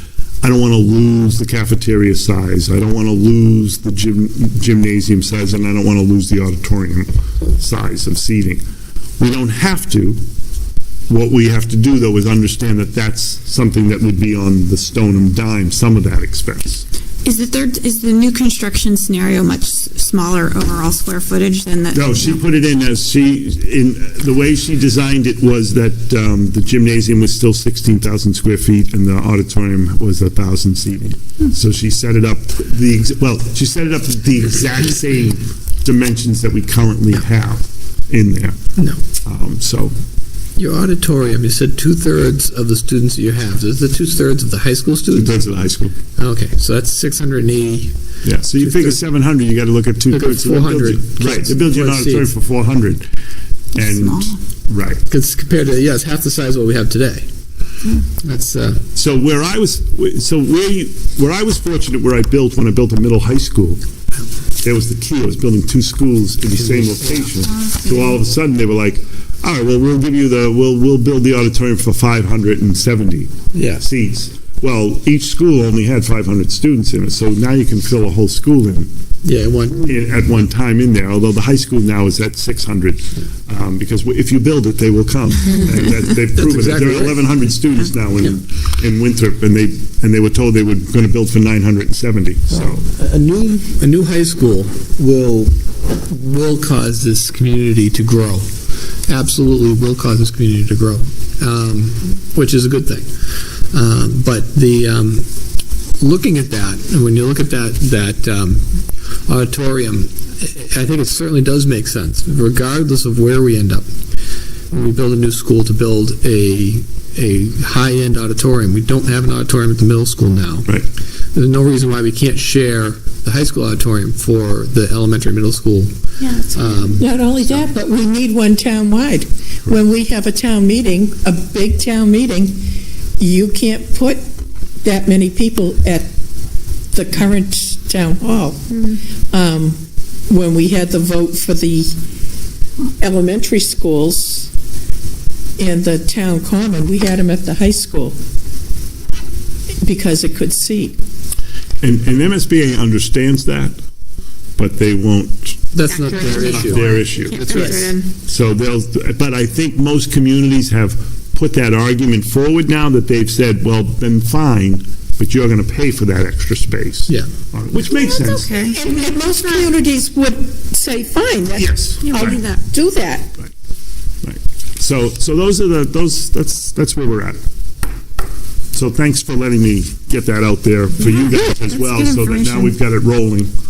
I don't want to lose the cafeteria size, I don't want to lose the gym- gymnasium size, and I don't want to lose the auditorium size of seating. We don't have to. What we have to do, though, is understand that that's something that would be on the stone and dime, some of that expense. Is the third, is the new construction scenario much s- smaller overall square footage than the? No, she put it in as she, in, the way she designed it was that um, the gymnasium was still 16,000 square feet and the auditorium was 1,000 seating. So she set it up, the, ex- well, she set it up the exact same dimensions that we currently have in there. No. Um, So, Your auditorium, you said two-thirds of the students that you have. Is it two-thirds of the high school in students? terms of the high school. Okay, so that's 680. Yeah, so you figure Two-thirds. 700, you got to look at Look at two-thirds. So they built 400 you- Right, kids, they built you an four auditorium seats. for 400. And, Small. right. Because compared to, yeah, it's half the size of what we have today. That's, uh, So where I was, so where you, where I was fortunate, where I built, when I built a middle high school, there was the key, I was building two schools in the same location. So all of a sudden, they were like, all right, well, we'll give you the, we'll, we'll build the auditorium for five hundred and seventy Yeah. seats. Well, each school only had five hundred students in it, so now you can fill a whole school in yeah, one, in- at one time in there, although the high school now is at 600, um, because w- if you build it, they will come. And that- They've proven it. exactly There are right. 1,100 students now in, in Winthrop, and they, and they were told they were going to build for 970, so. a new, a new high school will, will cause this community to grow. Absolutely will cause this community to grow, um, which is a good thing. Um, But the, um, looking at that, and when you look at that, that um, auditorium, I I think it certainly does make sense, regardless of where we end up. When we build a new school to build a, a high-end auditorium, we don't have an auditorium at the middle school now. Right. There's no reason why we can't share the high school auditorium for the elementary, middle school. Yeah, that's what- um, Not only that, but we need one town-wide. When we have a town meeting, a big town meeting, you can't put that many people at the current town hall. Mm-hmm. Um, When we had the vote for the elementary schools and the town common, we had them at the high school because it could seat. And, and MSBA understands that, but they won't, That's not their Factor it in. issue. their issue. Can't That's fit right. it in. So they'll, but I think most communities have put that argument forward now that they've said, well, then fine, but you're going to pay for that extra space. Yeah. Uh, Which makes sense. That's okay. And and most communities would say, fine, Yes. Yeah, we'll Right. do that. do that. Right. So, so those are the, those, that's, that's where we're at. So thanks for letting me get that out there for you Yeah, guys as that's well, good so that now information. we've got it rolling.